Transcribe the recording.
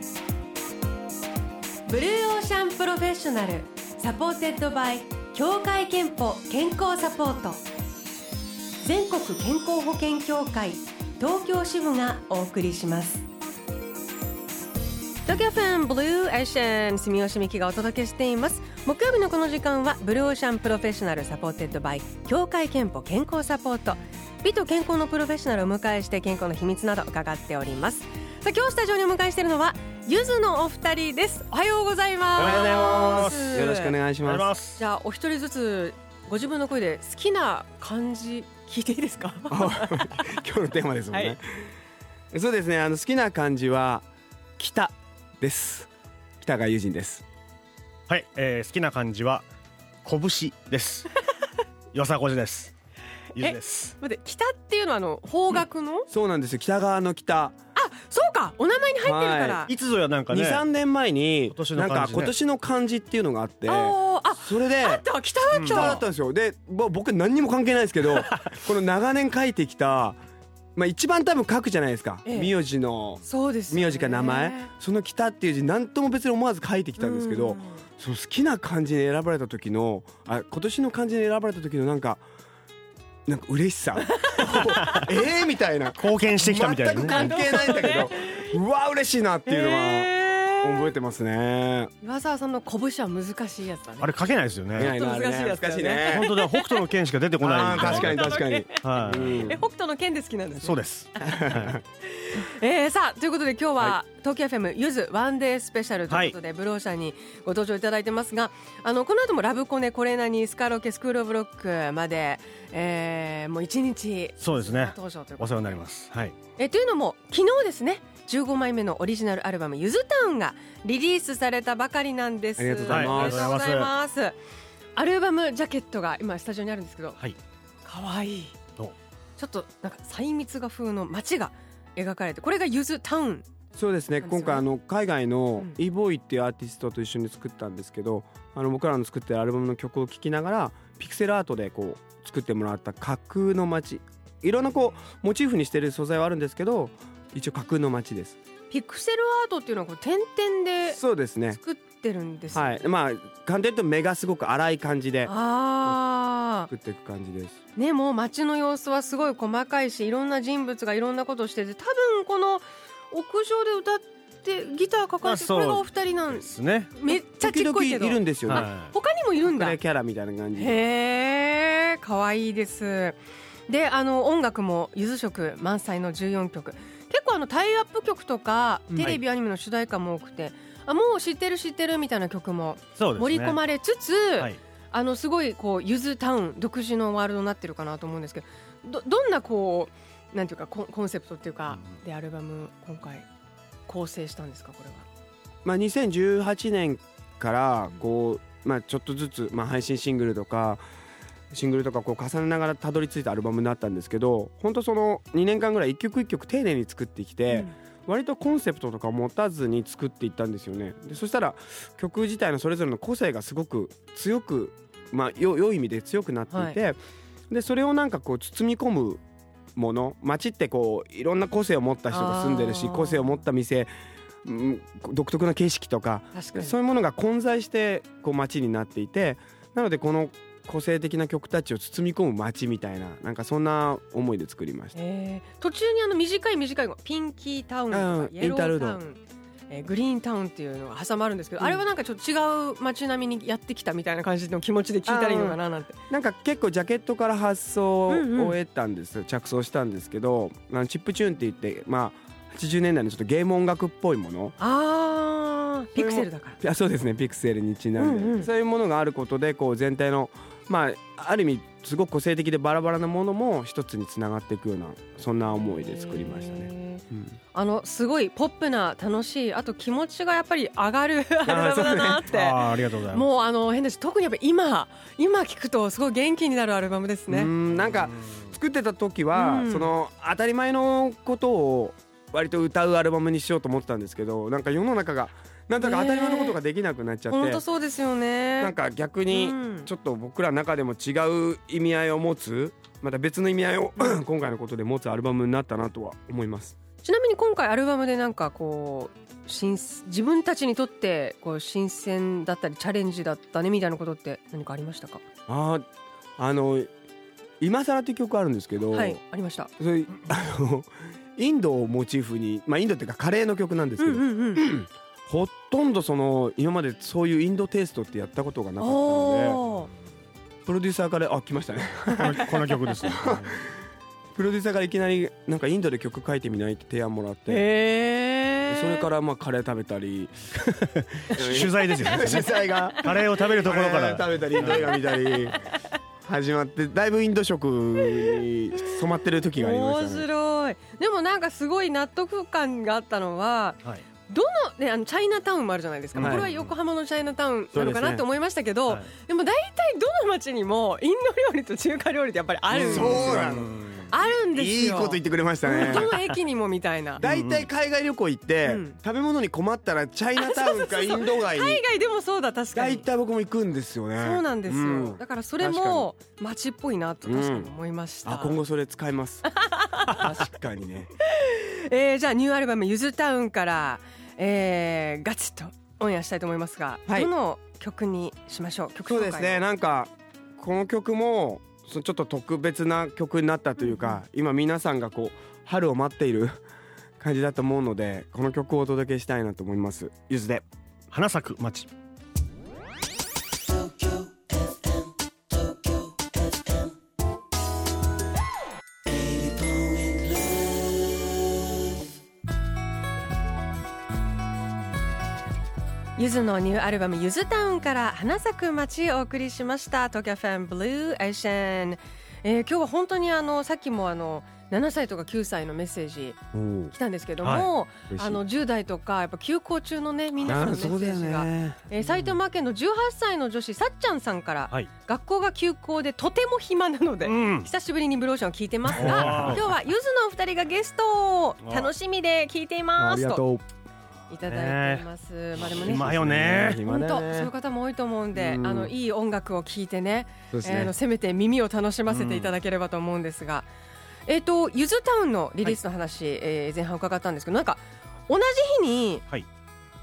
フェッショナルサポーテッドバイ協会憲法健康サポート全国健康保険協会東京支部がお送りします東京フェンブルーエーシャン住吉美希がお届けしています木曜日のこの時間はブルーオーシャンプロフェッショナルサポーテッドバイ協会憲法健康サポート美と健康のプロフェッショナルをお迎えして健康の秘密など伺っておりますさあ今日スタジオにお迎えしているのはゆずのお二人ですおはようございますおはようございますよろしくお願いしおはようございます。すじゃあお一人ずつご自分の声で好きな漢字聞いていいですか 今日のテーマですもんね。はそうですね。あの好きな漢字は北です。北川友人です。はい、えー、好きな漢字は拳 です。よさこじです。ゆずです。 待って北っていうのはあの方角の、そうなんですよ。北川の北。そうかお名前に入ってるから、はいつぞやなんか二ね、三年前に今年なの漢字ねんか今年の漢字っていうのがあって、あーあそれあっで。た北だっそ北うだた、ったんですよ。で、ぼ僕何にも関係ないですけど、この長年書いてきた、まあ一番多分書くじゃないですか。ええ名字のそうですよね名字か名前、その北っていう字何とも別に思わず書いてきたんですけど、うんその好きな漢字に選ばれた時のあ今年の漢字に選ばれた時のなんかなんか嬉しさ ええみたいな貢献してきたみたいな、ね。全く関係ないんだけど うわ嬉しいなっていうのはへー覚えてますね。岩沢さんの拳は難しいやつだねあれ書けないですよね。ねちょっと難しいやつだよね懐かしい本ね。当だ、北斗の剣しか出てこなあい。ー確かに確かに。は うんえ北斗の剣で好きなんでい。す、ね、そうです。えー、さあということで今日は、は東京 FM ゆずワンデースペシャルということで、ブローシャにご登場いただいてますがあのこの後もラブコネコレナにスカロケスクールオブロックまで、えー、もう一日そうですね。登場というおことで世話になります。はい。えというのも昨日ですね15枚目のオリジナルアルバム「ゆずタウン」がリリースされたばかりなんですありがとうございますありがとうございますアルバムジャケットが今スタジオにあるんですけどはい。かわいいどうちょっとなんか細密画風の街が描かれてこれが「ゆずタウン」そうですねそうですよね今回あの海外のうん e ボーイっていうアーティストと一緒に作ったんですけどあの僕らの作ってるアルバムの曲を聴きながらピクセルアートでこう作ってもらった架空の街いろんなこうモチーフにしてる素材はあるんですけど一応架空の街ですピクセルアートっていうのはこう点々でそうですね作ってるんですよ、はいまあ簡単に言うと目がすごく荒い感じであ作っていく感じですあねもう街の様子はすごい細かいしいろんな人物がいろんなことをしてて多分この屋上で歌ってギター抱えてまあこれがおそう二人なんですね。めっちゃち時っこ々いいけどるんですよねは他にもいるんだ隠れキャラみたいな感じでへえ可愛いですであの音楽もゆず色満載の14曲結構あのタイアップ曲とかうんテレビアニメの主題歌も多くて、あもう知ってる知ってるみたいな曲もい。そうですね。盛り込まれつつ、はい。あのすごいこうゆずタウン独自のワールドになってるかなと思うんですけどどどんなこうなんていうかコンコンセプトっていうか、うんでアルバム今回構成したんですかこれは。まあ、2018年からこう、まあ、ちょっとずつ、まあ、配信シングルとかシングルとかこう重ねながらたどり着いたアルバムになったんですけど本当その2年間ぐらい一曲一曲丁寧に作ってきて、割とコンセプトとか持たずに作っていったんですよね。でそしたら曲自体のそれぞれの個性がすごく強く、まあ、よ良い意味で強くなっていて、でそれをなんかこう包み込むもの街ってこういろんな個性を持った人が住んでるしあー個性を持った店、うん、独特な景色とかうん確かにそういうものが混在してこう街になっていてなのでこの個性的な曲たちを包み込む街みたいななんかそんな思いで作りました。えー途中にあの短い短いのピンキータウンとうかんイエロータウインタールーン、えーグリーンタウンっていうのが挟まるんですけど、うんあれはなんかちょっと違う街並みにやってきたみたいな感じの気持ちで聞いたらいいのかななんてなんか結構ジャケットから発想をうんうん得たんですよ、着想したんですけどあのチップチューンって言って、まあ、80年代のちょっとゲーム音楽っぽいものあーピクセルだから。あそうですねピクセルにちなんで、うんうんそういうものがあることでこう全体の、まあ、ある意味すごく個性的でバラバラなものも一つにつながっていくようなそんな思いで作りましたね。ねうんあのすごいポップな楽しいあと気持ちがやっぱり上がる アルバムだなっあて。ーありがとうございます。もうあの変だし特にやっぱ今今聞くとすごい元気になるアルバムですうね。んなんか作ってた時は、うんその当たり前のことを割と歌うアルバムにしようと思ってたんですけどなんか世の中がなんだか当たり前のことができなくなっちゃって、本当そうですよね。なんか逆にうんちょっと僕らの中でも違う意味合いを持つまた別の意味合いを 今回のことで持つアルバムになったなとは思います。ちなみに今回アルバムでなんかこう新自分たちにとってこう新鮮だったりチャレンジだったねみたいなことって何かありましたかあーあの「今更」っていう曲あるんですけど、はいありましたそれ あのインドをモチーフに、まあ、インドっていうかカレーの曲なんですうけど、んうんうんほとんどその今までそういうインドテイストってやったことがなかったのおーでプロデューサーからあ来ましたね このこの曲ですねプロデューサーからいきなりなんかインドで曲書いてみないって提案もらって、へえそれかららまあカレー食べた り取材ですよね主催がカレーを食べるところかカレー食らべたり映画見たり始まってだいぶインド食に染まってる時がありま面したね白いでもなんかすごい納得感があったのははいねあのチャイナタウンもあるじゃないですか、はいこれは横浜のチャイナタウンなのかそうですなねって思いましたけどで,、はいも大体どの町にもインド料理と中華料理ってやっぱりあるんですよそうなのあるんですよいいこと言ってくれましたねどの駅にもみたいな大体海外旅行行って、うん食べ物に困ったらチャイナタウンかインド街に海外でもそうだ確か大に体僕も行くんですよねそうなんですよ、うんだからそれも町っぽいなと確かに思いました、あ今後それ使いま す確かにねえーじゃあニューアルバム「ゆずタウン」から、えーガツッとオンエアしたいと思いますが、はいどの曲にしましょう曲そう紹介ですねをなんかこの曲もそちょっと特別な曲になったというか、今皆さんがこう春を待っている 感じだと思うのでこの曲をお届けしたいなと思いますゆずで花咲く街ゆずのニューアルバム「ゆずタウン」から「花咲く街」をお送りしました東京フェンブルーエーシェン、えー今日は本当にあのさっきもあの7歳とか9歳のメッセージ来たんですけども、あの10代とかやっぱ休校中のね皆さんのメッセそうだよージが、ねえー埼玉県の18歳の女子さっちゃんさんから、はい学校が休校でとても暇なので、うん久しぶりにブローションを聞いてますがお今ー日はゆずのお二人がゲストを楽しみで聞いていあまりすがととういただいています、まあでもね暇よね暇本当だそうねいう方も多いと思うんで、うんあのいい音楽を聴いてね、そうですえーあねのせめて耳を楽しませていただければと思うんですが、えっ、とゆずタウンのリリースの話、えー前半伺ったんですけど、なんか同じ日に、はい